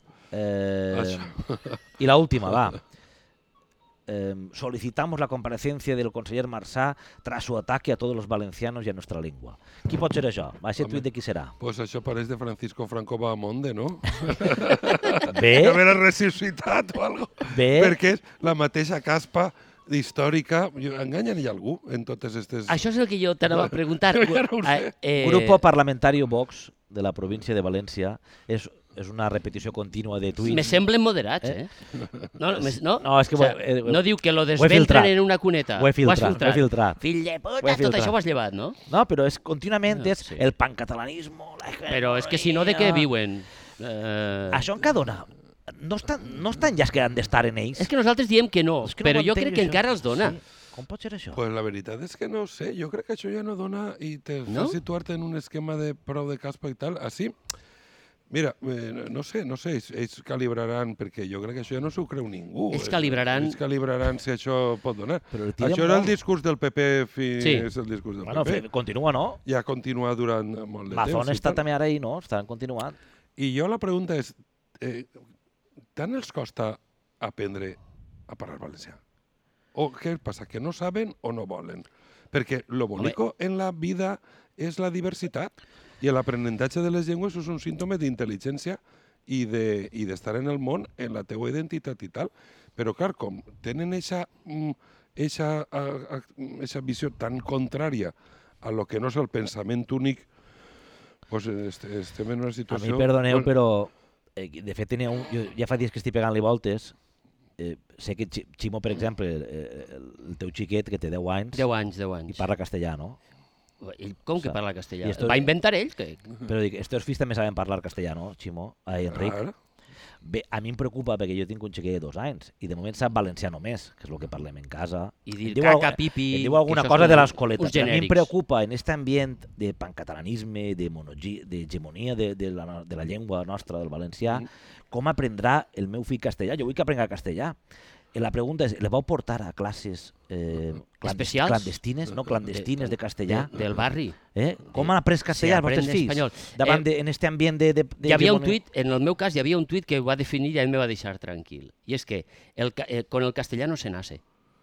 Eh, Això. y la última, va. Em, solicitamos la comparecencia del conseller Marsá tras su ataque a todos los valencianos y a nuestra lengua. Qui pot ser això? Va ser Home. tuit de qui serà? Pues això pareix de Francisco Franco Bahamonde, no? Que Bé, haver ressuscitat o algo. bé. Perquè és la mateixa caspa històrica. Jo- Enganyen hi algú en totes aquestes... Això és el que jo t'anava a preguntar. ja no ho sé. eh, Grupo Parlamentario Vox de la província de València és, és una repetició contínua de tuits. me semblen moderats, eh? No, no, me- no? No, és que eh, O sea, ho he- he- no diu que lo filtrat. desventren en una cuneta. Ho he filtrat, has ho he filtrat. Fill de Ho he puta, tot filtrat. això ho has llevat, no? No, però és contínuament Ah, és sí. el pancatalanisme... la Però és que si no, de què hegemonia. viuen? Eh, Això encara dona. No estan, no estan ja els que han d'estar en ells. és que nosaltres diem que no, És que no però ho jo entenc, crec que això. encara els dona. Sí. Com pot ser això? Pues la veritat és que no ho sé. Jo crec que això ja no dona i te no? No? fa situar-te en un esquema de prou de caspa i tal. Així, mira, eh, no- no sé, no sé, ells, ells calibraran, perquè jo crec que això ja no s'ho creu ningú. Ells calibraran- Ells calibraran si això pot donar. Però el tiren Això era el molt. discurs del PP fins Sí. és el discurs del bueno, PP. fe, continua, no? ja continua durant molt de Mazón temps. i està tal. també ara i no, estan continuant. I jo la pregunta és, eh, tant els costa aprendre a parlar valencià? O què passa, que no saben o no volen? Perquè lo bonico en la vida és la diversitat i l'aprenentatge de les llengües és un símptoma d'intel·ligència i de- i d'estar de, en el món, en la teua identitat i tal. Però, clar, com tenen eixa, mm, eixa, a- a- eixa visió tan contrària a lo que no és el pensament únic, pues est estem en una A mi, situació... perdoneu, Bueno, però eh, de fet tenia un, jo, ja fa dies que estic pegant-li voltes. Eh, sé que Chi- Ximo, per exemple, eh, el el teu xiquet, que té 10 anys, 10 anys, 10 i anys. parla castellà, no? Ell, com que Sa- parla castellà? I esto- Va inventar ell? Que... Però dic, estos fills també saben parlar castellà, no, Ximo? Ai, Enric. Clar. Bé, a mi em preocupa perquè jo tinc un xiquet de dos anys i de moment sap valencià només, que és el que parlem en casa. I dir Em diu caca, algu- pipi, Em que diu alguna això és cosa de com l'escoleta. uns però A mi em genèrics. preocupa en aquest ambient de pancatalanisme, de monogi- d'hegemonia de, de, la, no- de la llengua nostra, del valencià, Mm. com aprendrà el meu fill castellà? Jo vull que aprenga castellà. I la pregunta és, le vau portar a classes eh, clandest- Especials? clandestines, no clandestines de castellà? De, del barri. Eh? Com han après castellà els vostres aprende fills? espanyol. Davant Eh, de, en este ambient de, de, de Hi havia un hegemonia? tuit, en el meu cas, hi havia un tuit que ho va definir i a mi me va deixar tranquil. I és que el, ca- eh, con el castellà no se nace.